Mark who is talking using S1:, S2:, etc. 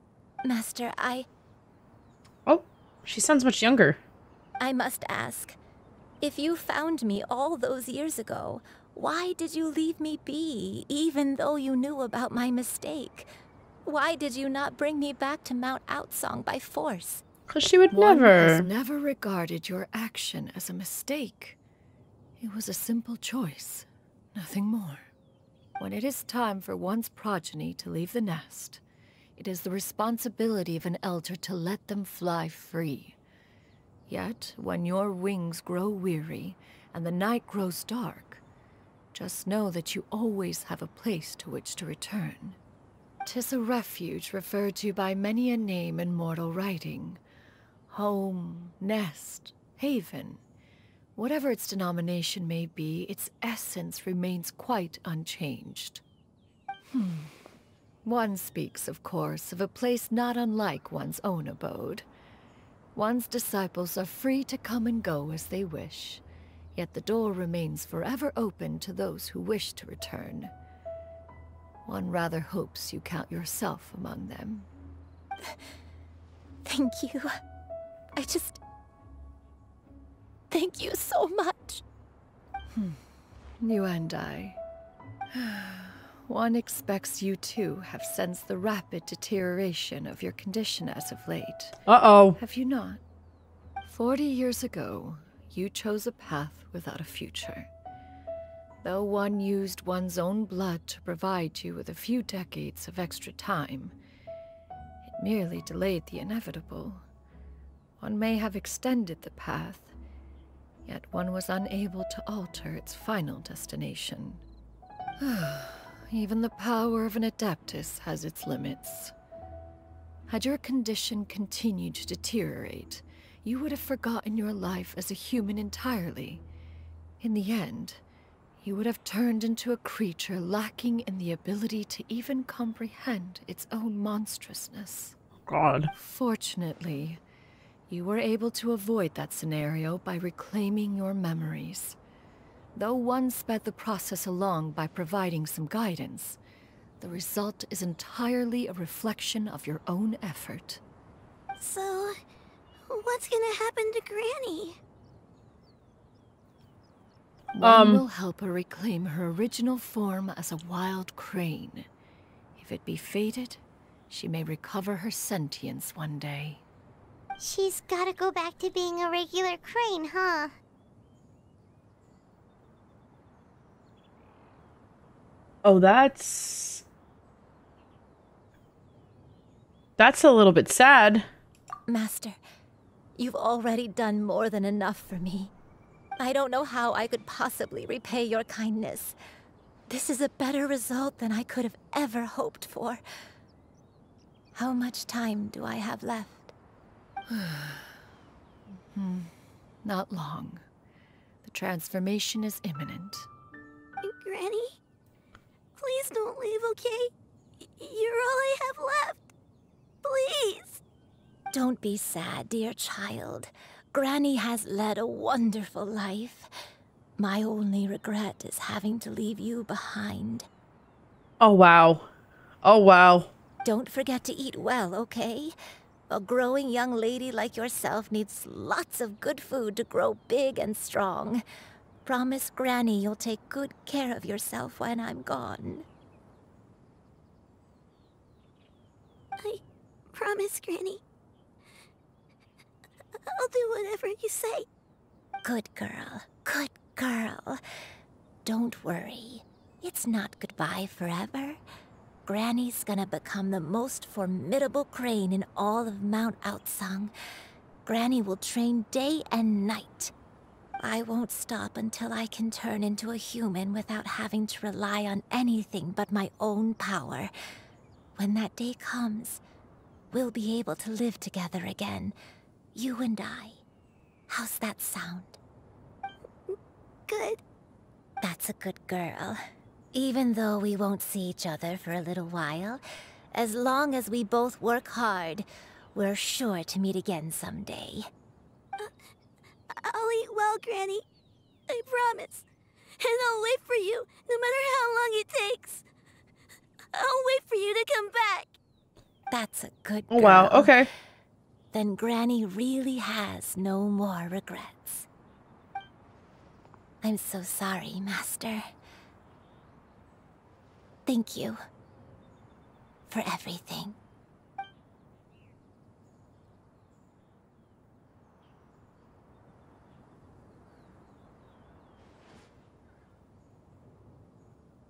S1: Master, I.
S2: Oh, she sounds much younger.
S1: I must ask. If you found me all those years ago, why did you leave me be, even though you knew about my mistake? Why did you not bring me back to Mount Aocang by force?
S2: Because she would
S3: One
S2: never.
S3: has never regarded your action as a mistake. It was a simple choice, nothing more. When it is time for one's progeny to leave the nest, it is the responsibility of an elder to let them fly free. Yet, when your wings grow weary and the night grows dark, just know that you always have a place to which to return. Tis a refuge referred to by many a name in mortal writing. Home, nest, haven. Whatever its denomination may be, its essence remains quite unchanged. Hmm. One speaks, of course, of a place not unlike one's own abode. One's disciples are free to come and go as they wish, yet the door remains forever open to those who wish to return. One rather hopes you count yourself among them.
S1: Thank you. I just. Thank you so much. Hmm.
S3: You and I. One expects you too have sensed the rapid deterioration of your condition as of late.
S2: Uh-oh.
S3: Have you not? Forty years ago, you chose a path without a future. Though one used one's own blood to provide you with a few decades of extra time, it merely delayed the inevitable. One may have extended the path, yet one was unable to alter its final destination. Even the power of an Adeptus has its limits. Had your condition continued to deteriorate, you would have forgotten your life as a human entirely. In the end, you would have turned into a creature lacking in the ability to even comprehend its own monstrousness.
S2: God.
S3: Fortunately, you were able to avoid that scenario by reclaiming your memories. Though one sped the process along by providing some guidance, the result is entirely a reflection of your own effort.
S4: So, what's gonna happen to Granny?
S3: One
S2: Um.
S3: will help her reclaim her original form as a wild crane. If it be fated, she may recover her sentience one day.
S5: She's gotta go back to being a regular crane, huh?
S2: Oh, that's That's a little bit sad.
S1: Master, you've already done more than enough for me. I don't know how I could possibly repay your kindness. This is a better result than I could have ever hoped for. How much time do I have left?
S3: Hmm, Not long. The transformation is imminent.
S4: Granny, please don't leave, okay? You're all I have left. Please.
S1: Don't be sad, dear child. Granny has led a wonderful life. My only regret is having to leave you behind.
S2: Oh wow. Oh wow.
S1: Don't forget to eat well, okay? A growing young lady like yourself needs lots of good food to grow big and strong. Promise Granny you'll take good care of yourself when I'm gone.
S4: I promise, Granny. I'll do whatever you say.
S1: Good girl. Good girl. Don't worry. It's not goodbye forever. Granny's gonna become the most formidable crane in all of Mount Aocang. Granny will train day and night. I won't stop until I can turn into a human without having to rely on anything but my own power. When that day comes, we'll be able to live together again. You and I. How's that sound?
S4: Good.
S1: That's a good girl. Even though we won't see each other for a little while, as long as we both work hard, we're sure to meet again someday.
S4: Uh, I'll eat well, Granny. I promise. And I'll wait for you, no matter how long it takes. I'll wait for you to come back.
S1: That's a good
S2: Oh
S1: girl.
S2: wow. Okay.
S1: Then Granny really has no more regrets. I'm so sorry, Master. Thank you for everything.